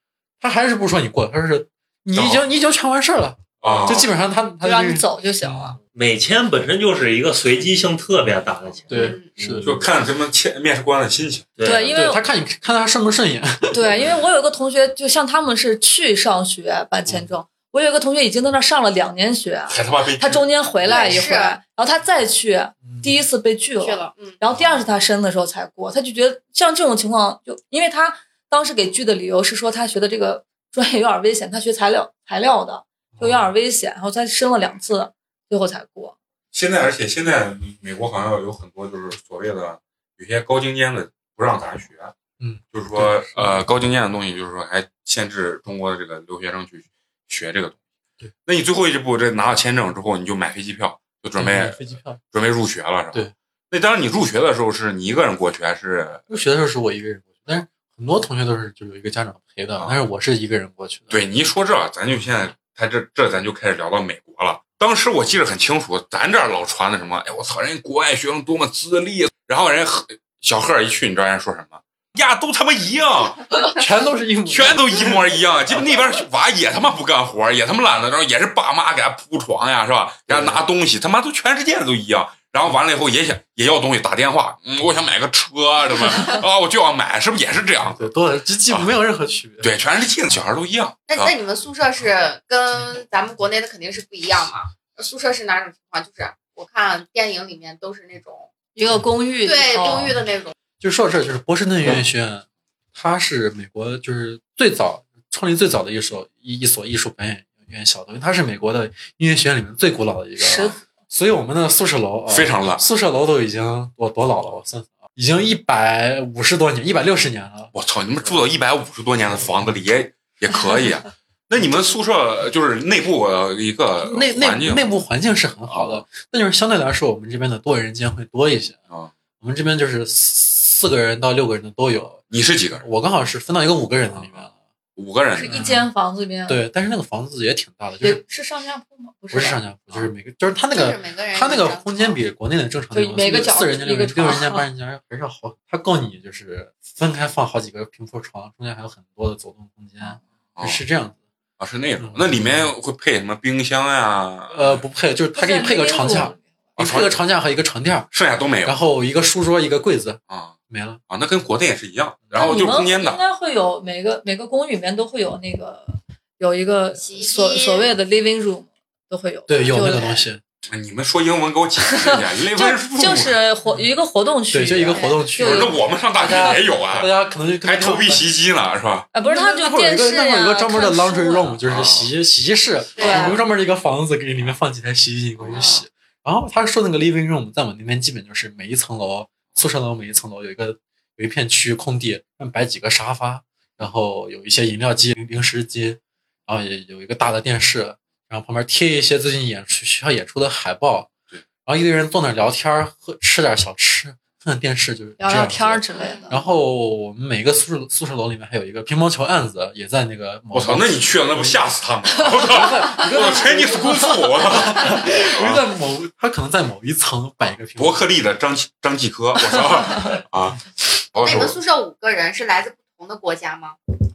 他还是不说你过了，他说是你已哦经你已经全完事儿了，啊，就基本上他他就让是你走就行了。美签本身就是一个随机性特别大的签，啊对嗯是的。就看他们签面试官的心情。对因为对他看你看他顺不顺眼，对，因为我有一个同学，就像他们是去上学办签证，我有一个同学已经在那儿上了两年学，啊还他妈被他中间回来一也是回，然后他再去，嗯第一次被拒去了，嗯，然后第二次他申的时候才过，他就觉得像这种情况，就因为他当时给拒的理由是说他学的这个专业有点危险，他学材料材料的就有哦点危险，然后他申了两次，最后才过。现在，而且现在美国好像有很多就是所谓的有些高精尖的不让咱学，嗯，就是说对是呃高精尖的东西，就是说还限制中国的这个留学生去学这个东西。对，那你最后一步这拿到签证之后，你就买飞机票，就准备、飞机票准备入学了，是吧？对。那当然，你入学的时候是你一个人过去，还是入学的时候是我一个人过去，但是很多同学都是就有一个家长陪的啊，但是我是一个人过去的。对你一说这，咱就现在他这这咱就开始聊到美国了。当时我记得很清楚，咱这儿老传的什么，哎我操，人家国外学生多么资历，啊然后人家小贺一去，你知道人家说什么？呀，都他妈一样，全都是一模一样全都一模一样。就那边娃也他妈不干活，也他妈懒得着，也是爸妈给他铺床呀，是吧？给他拿东西，他妈都全世界都一样。然后完了以后也想也要东西，打电话，嗯，我想买个车什么啊，我就要买，是不是也是这样？对，多了，这基本没有任何区别。啊对，全世界的小孩都一样。那啊那你们宿舍是跟咱们国内的肯定是不一样嘛？宿舍是哪种情况？就是我看电影里面都是那种一个公寓里对头公寓的那种，就说到这儿，就是波士顿音乐学院，它是美国就是最早创立最早的一所一一所艺术表演院校，等于它是美国的音乐学院里面最古老的一个。十所以我们的宿舍楼、呃、非常烂宿舍楼都已经多多老了，我算算啊，已经一百五十多年，一百六十年了。我操，你们住到一百五十多年的房子里也也可以啊。那你们宿舍就是内部呃一个内环内境内部环境是很好的，那就是相对来说我们这边的多人间会多一些啊。我们这边就是四四个人到六个人的都有，你是几个人？我刚好是分到一个五个人的里面啊了。五个是人。一间房子里面，，对，但是那个房子也挺大的，就是也是上下铺吗？不不是吧上下铺，就是每个，就是他那就个是每个人他那个空间比国内的正常就那种每个角四人间、一六个人六人床间、八人间还是要好，它够你就是分开放好几个平铺床，中间还有很多的走动空间，哦是这样子。啊，是那种嗯，那里面会配什么冰箱呀、啊？呃，，不配，就是他给你配个床架，，啊你配个床架和一个床垫儿，剩下都没有然后一个书桌、一个柜子，啊没了。啊，那跟国内也是一样。然那后嗯你就们空间应的，该会有每个每个公寓里面都会有那个有一个洗衣机所所谓的 living room 都会有，对，有就那个东西，哎你们说英文给我解释 一下。 雷文就就是活一个活动区域，对，就一个活动区就域有。那我们上大呃学也有大啊，家可能就还投币洗衣机呢，是吧？啊，不是，它就那会儿有电一个视那会儿呀有一个专门的看书 laundry 啊 room，就是啊洗衣洗衣室，对有一个专门的一个房子，给里面放几台洗衣机，过去洗。啊然后他说那个 living room 在我那边基本就是每一层楼宿舍楼每一层楼有一个有一片区域空地，上摆几个沙发，然后有一些饮料机、零零食机，然后也有一个大的电视，然后旁边贴一些最近演出学校演出的海报对，然后一堆人坐那儿聊天儿，喝吃点小吃， 看看电视，就是聊这聊样子天儿之类的。然后我们每个宿舍宿舍楼里面还有一个乒乓球案子，也在那个某我操，那你去了那不吓死他们？ 我操，我 Chinese 功夫，我操，我就在某他可能在某一层摆一个乒伯乓球，克利的张张继科，我操啊！我那你手们宿舍五个人是来自不同的国家吗？